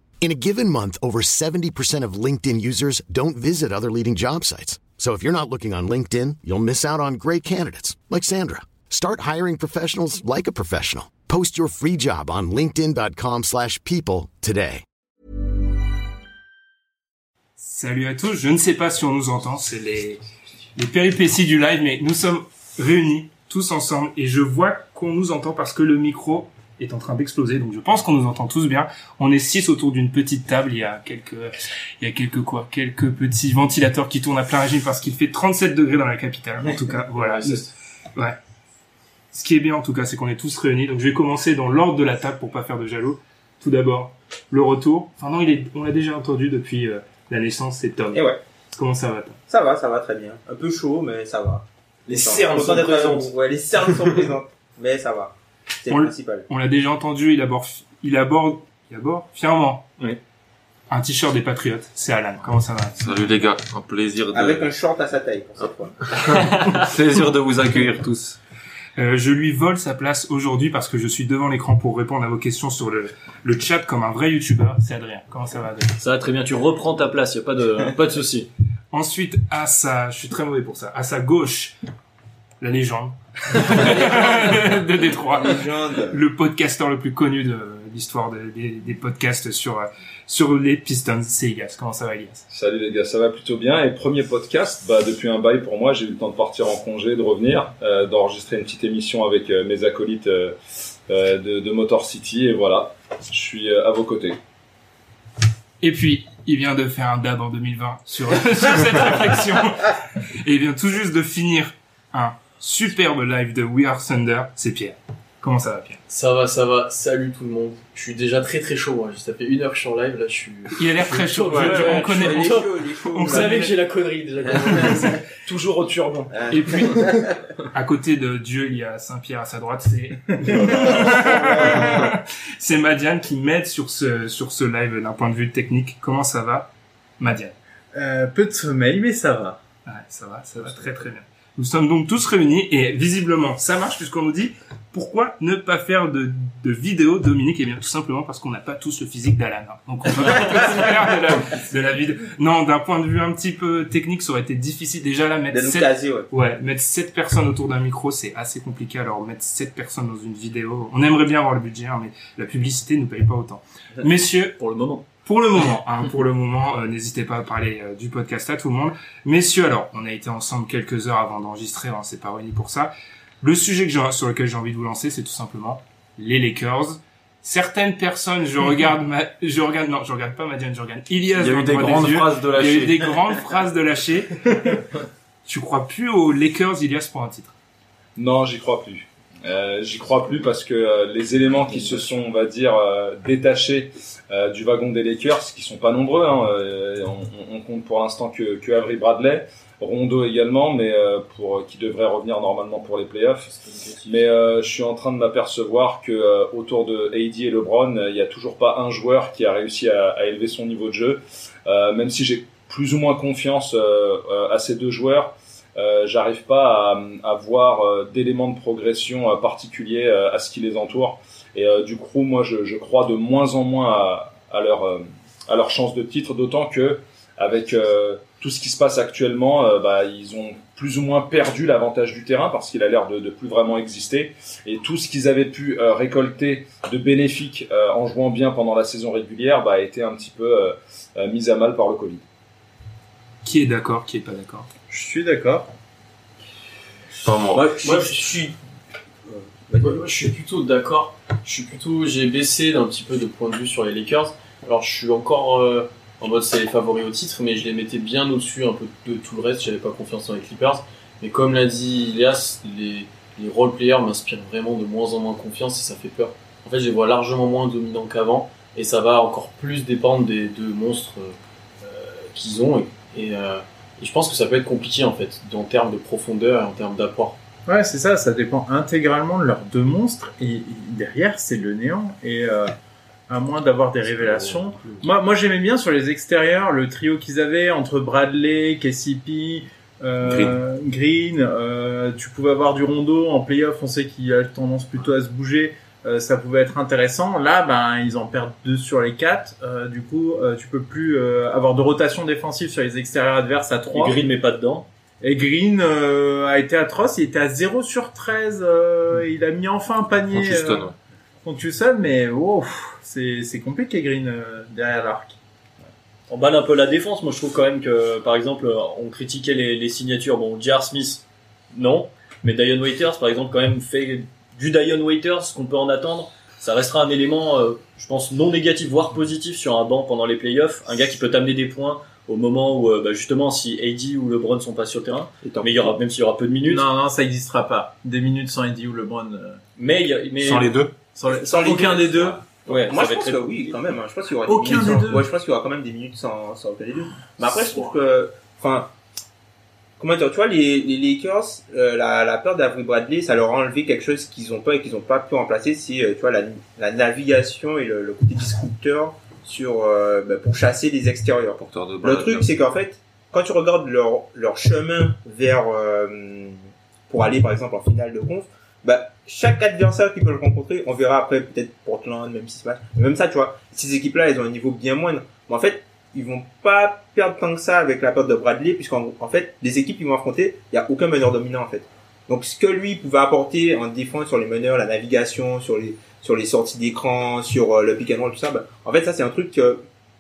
In a given month, over 70% of LinkedIn users don't visit other leading job sites. So if you're not looking on LinkedIn, you'll miss out on great candidates like Sandra. Start hiring professionals like a professional. Post your free job on linkedin.com/people slash people today. Salut à tous, je ne sais pas si on nous entend, c'est les, les péripéties du live, mais nous sommes réunis tous ensemble et je vois qu'on nous entend parce que le micro est en train d'exploser, donc je pense qu'on nous entend tous bien. On est six autour d'une petite table, il y a quelques, il y a quelques quoi, quelques petits ventilateurs qui tournent à plein régime parce qu'il fait 37 degrés dans la capitale. En tout cas, voilà. Ouais. Ce qui est bien en tout cas, c'est qu'on est tous réunis. Donc je vais commencer dans l'ordre de la table pour pas faire de jaloux. Tout d'abord, le retour. Enfin non, il est, on l'a déjà entendu depuis euh, la naissance, c'est Tom. Et ouais, Comment ça va Tom ça va, ça va très bien. Un peu chaud, mais ça va. Les Content- cernes content sont d'être présentes. avec vous. Ouais, les cernes sont présentes. Mais ça va. C'est On le le- principal. On l'a déjà entendu, il aborde, il aborde, il aborde fièrement. Oui. Un t-shirt des Patriotes, c'est Alan. Comment ça va Salut les gars, un plaisir de, Avec un short à sa taille, pour cette fois. plaisir de vous accueillir tous. Euh, Je lui vole sa place aujourd'hui parce que je suis devant l'écran pour répondre à vos questions sur le, le chat comme un vrai youtubeur. C'est Adrien. Comment ça va Adrien Ça va très bien, tu reprends ta place, y a pas de, pas de souci. Ensuite, à sa, je suis très mauvais pour ça, à sa gauche, la légende de Détroit. Légende. le podcasteur le plus connu de l'histoire de- des, des podcasts sur, euh, sur les Pistons, c'est Elias. Comment ça va, Elias Salut les gars, ça va plutôt bien. Et premier podcast, bah, depuis un bail pour moi, j'ai eu le temps de partir en congé, de revenir, euh, d'enregistrer une petite émission avec euh, mes acolytes euh, euh, de, de Motor City. Et voilà, je suis euh, à vos côtés. Et puis, il vient de faire un dab en 2020 sur, sur cette réflexion. Et il vient tout juste de finir un superbe live de We Are Thunder. C'est Pierre. Comment ça va, Pierre Ça va, ça va, salut tout le monde. Je suis déjà très très chaud, moi. ça fait une heure que je suis en live, là je suis... Il a l'air très chaud. Ouais, je- je- ouais, on connaît. Il est je- chaud, il est chaud. On Vous savait savez que que j'ai la connerie déjà. Toujours au turban. Ah, Et puis, à côté de Dieu, il y a Saint-Pierre à sa droite, c'est... c'est Madiane qui m'aide sur ce, sur ce live d'un point de vue technique. Comment ça va, Madiane Euh, peu de sommeil, mais ça va. Ouais, ça va, ça va très très bien. Nous sommes donc tous réunis et visiblement ça marche puisqu'on nous dit pourquoi ne pas faire de, de vidéo Dominique Eh bien tout simplement parce qu'on n'a pas tous le physique d'Alan. hein. Donc on peut pas tous faire de la, de la vidéo. Non, d'un point de vue un petit peu technique, ça aurait été difficile déjà là mettre de nous sept- caser, ouais. Ouais, mettre 7 personnes autour d'un micro, c'est assez compliqué. Alors, mettre 7 personnes dans une vidéo, on aimerait bien avoir le budget, hein, mais la publicité ne paye pas autant. Messieurs, Pour le moment. pour le moment, hein, pour le moment, euh, n'hésitez pas à parler euh, du podcast à tout le monde. Messieurs, alors, on a été ensemble quelques heures avant d'enregistrer, hein, c'est pas réuni pour ça. Le sujet que j'ai- sur lequel j'ai envie de vous lancer, c'est tout simplement les Lakers. Certaines personnes, je regarde ma, je regarde, non, je regarde pas Madiane, je regarde Ilias. Il y dans a eu le des droit grandes yeux. phrases de Il y a eu lâcher. des grandes phrases de lâcher. tu crois plus aux Lakers, Ilias, pour un titre Non, j'y crois plus. Euh, j'y crois plus parce que euh, les éléments qui se sont, on va dire, euh, détachés euh, du wagon des Lakers, qui sont pas nombreux, hein, euh, on, on- on compte pour l'instant que, que Avery Bradley, Rondo également, mais euh, pour qui devrait revenir normalement pour les playoffs. Mais euh, je suis en train de m'apercevoir que euh, autour de AD et LeBron, euh, il n'y a toujours pas un joueur qui a réussi à, à élever son niveau de jeu. Euh, même si j'ai plus ou moins confiance euh, euh, à ces deux joueurs, euh, j'arrive pas à, à voir euh, d'éléments de progression euh, particuliers euh, à ce qui les entoure. Et euh, du coup, moi, je, je crois de moins en moins à, à leur euh, à leur chance de titre, d'autant que avec euh, tout ce qui se passe actuellement, euh, bah, ils ont plus ou moins perdu l'avantage du terrain parce qu'il a l'air de, de plus vraiment exister. Et tout ce qu'ils avaient pu euh, récolter de bénéfique euh, en jouant bien pendant la saison régulière bah, a été un petit peu euh, euh, mis à mal par le Covid. Qui est d'accord, qui est pas d'accord Ah, Je suis d'accord. Pas moi. Moi, je suis... Moi, je suis plutôt d'accord. Je suis plutôt... J'ai baissé d'un petit peu de point de vue sur les Lakers. Alors je suis encore euh, en mode c'est les favoris au titre, mais je les mettais bien au-dessus un peu de tout le reste. J'avais pas confiance dans les Clippers. Mais comme l'a dit Ilias, les, les role players m'inspirent vraiment de moins en moins confiance et ça fait peur. En fait, je les vois largement moins dominants qu'avant et ça va encore plus dépendre des deux monstres euh, qu'ils ont. Et, et, euh, et je pense que ça peut être compliqué en fait, en termes de profondeur et en termes d'apport. Ouais, c'est ça, ça dépend intégralement de leurs deux monstres. Et, et derrière, c'est le néant. Et euh, à moins d'avoir des révélations. Moi, moi j'aimais bien sur les extérieurs le trio qu'ils avaient entre Bradley, KCP, euh, Green. euh, tu pouvais avoir du rondo en playoff, on sait qu'il a tendance plutôt à se bouger. euh, ça pouvait être intéressant. Là, ben, ils en perdent deux sur les quatre. euh, du coup, euh, tu peux plus euh, avoir de rotation défensive sur les extérieurs adverses à Et trois. Green met pas dedans. Et Green euh, a été atroce, il était à 0 sur 13, euh, il a mis enfin un panier Contre Houston, euh, Hmm. ouais. contre Houston, mais wow, c'est c'est compliqué Green euh, derrière l'arc. On balle un peu la défense. Moi, je trouve quand même que, par exemple, on critiquait les, les signatures. Bon, J.R. Smith, non. Mais Dion Waiters, par exemple, quand même fait du Dion Waiters, ce qu'on peut en attendre. Ça restera un élément, euh, je pense, non négatif, voire positif sur un banc pendant les playoffs. Un gars qui peut t'amener des points au moment où, euh, bah, justement, si AD ou LeBron sont pas sur le terrain. Mais il y aura, même s'il y aura peu de minutes. Non, non, ça n'existera pas. Des minutes sans Eddie ou LeBron. euh, Mais, il y a- mais Sans les deux. sans le- Sans les aucun deux. des deux. ouais, Moi, je ça va pense être que très- oui, quand même. hein. Je pense qu'il y aura Aucun minutes des sans- deux. Ouais, je pense qu'il y aura quand même des minutes sans, sans aucun des deux. Mais après, je trouve que, enfin, comment dire, tu vois, les, les Lakers, euh, la, la peur d'Avril Bradley, ça leur a enlevé quelque chose qu'ils ont pas et qu'ils ont pas pu remplacer, c'est, euh, tu vois, la, la navigation et le, le côté disrupteur sur, euh, bah, pour chasser les extérieurs. Porteur de balle. Le truc, c'est qu'en fait, quand tu regardes leur, leur chemin vers euh, pour aller par exemple en finale de conf, bah, chaque adversaire qu'ils peuvent rencontrer, on verra après peut-être Portland, même si matchs, même ça, tu vois, ces équipes-là, elles ont un niveau bien moindre. Mais en fait, ils vont pas perdre tant que ça avec la perte de Bradley, puisqu'en en fait, les équipes qu'ils vont affronter, il y a aucun meneur dominant en fait. Donc ce que lui pouvait apporter en défense sur les meneurs, la navigation, sur les sur les sorties d'écran, sur euh, le pick and roll, tout ça, bah, en fait ça c'est un truc que